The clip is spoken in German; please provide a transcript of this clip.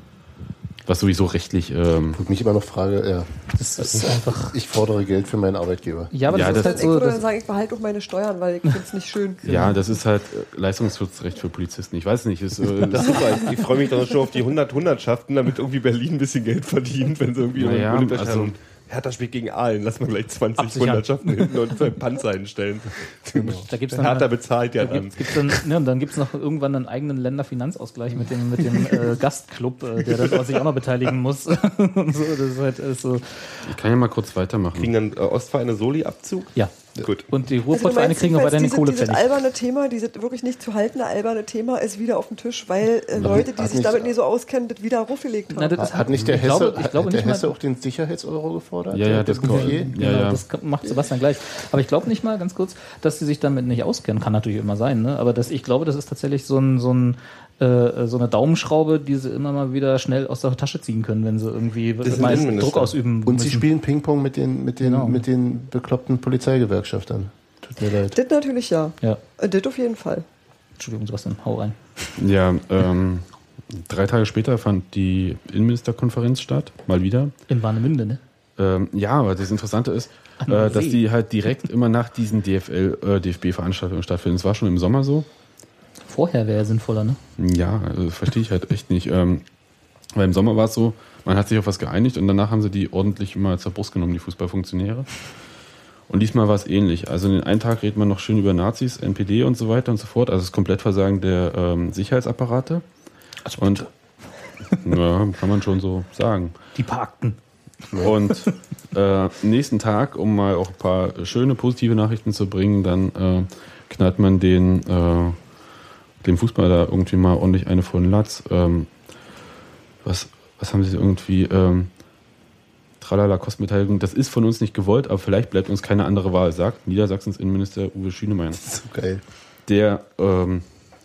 Was sowieso rechtlich. Ähm, Wo ich mich immer noch frage, ja. Das ist einfach. Ich fordere Geld für meinen Arbeitgeber. Ja, aber Ja, das, das- ist Ich halt so. würde Das, dann sagen, ich behalte auch meine Steuern, weil ich finde es nicht schön. ja, das ist halt äh, Leistungsschutzrecht für Polizisten. Ich weiß nicht. Ist, äh, Das ist super. Ich freue mich dann schon auf die 100 Hundertschaften, damit irgendwie Berlin ein bisschen Geld verdient, wenn sie irgendwie Naja, also, Hertha spielt gegen Aalen, lass mal gleich 20 Absichern. Hundertschaften hinten und zwei Panzer hinstellen. Da gibt's dann Hertha halt- bezahlt ja da dann. gibt's, gibt's dann, ne, und dann gibt es noch irgendwann einen eigenen Länderfinanzausgleich mit dem, mit dem äh, Gastclub, äh, der dann auch sich auch noch beteiligen muss. und so, das ist halt alles so. ich kann ja mal kurz weitermachen. Kriegen dann äh, Ostvereine Soli-Abzug? Ja. Gut. Und die Also Ruhrpottvereine meinst kriegen aber dann den diese- Dieses alberne Thema, dieses wirklich nicht zu haltende alberne Thema ist wieder auf dem Tisch, weil äh, Leute, die hat sich damit nicht so auskennen, das wieder aufgelegt haben. Na, das Hat nicht der Hesse, glaube- ich glaube hat der nicht mal- Hesse auch den Sicherheitseuro gefordert? Ja, ja, Der das kommt. Genau, Ja, ja. das macht Sebastian gleich. Aber ich glaube nicht mal, ganz kurz, dass sie sich damit nicht auskennen. Kann natürlich immer sein, ne? Aber das, ich glaube, das ist tatsächlich so, ein, so, ein, äh, so eine Daumenschraube, die sie immer mal wieder schnell aus der Tasche ziehen können, wenn sie irgendwie mal. Druck ausüben Und sie müssen. spielen Ping-Pong mit den, mit, den, Genau. mit den bekloppten Polizeigewerkschaftern. Tut mir leid. Das natürlich ja. Ja, Äh, Das auf jeden Fall. Entschuldigung, Sebastian, hau rein. Ja, ähm, drei Tage später fand die Innenministerkonferenz statt, mal wieder. In Warnemünde, ne? Ähm, ja, aber das Interessante ist, äh, dass die halt direkt immer nach diesen DFL, äh, DFB-Veranstaltungen stattfinden. Es war schon im Sommer so. Vorher wäre ja sinnvoller, ne? Ja, also verstehe ich halt echt nicht. Ähm, weil im Sommer war es so, man hat sich auf was geeinigt und danach haben sie die ordentlich immer zur Brust genommen, die Fußballfunktionäre. Und diesmal war es ähnlich. Also in den einen Tag redet man noch schön über Nazis, NPD und so weiter und so fort. Also das Komplettversagen der ähm, Sicherheitsapparate. und ja, kann man schon so sagen. Die parkten. Und äh, nächsten Tag, um mal auch ein paar schöne, positive Nachrichten zu bringen, dann äh, knallt man den, äh, dem Fußballer irgendwie mal ordentlich eine vor den Latz. Ähm, was, was haben sie irgendwie? Ähm, Tralala Kostenbeteiligung, das ist von uns nicht gewollt, aber vielleicht bleibt uns keine andere Wahl, sagt Niedersachsens Innenminister Uwe Schünemeyer. So geil. Der ähm,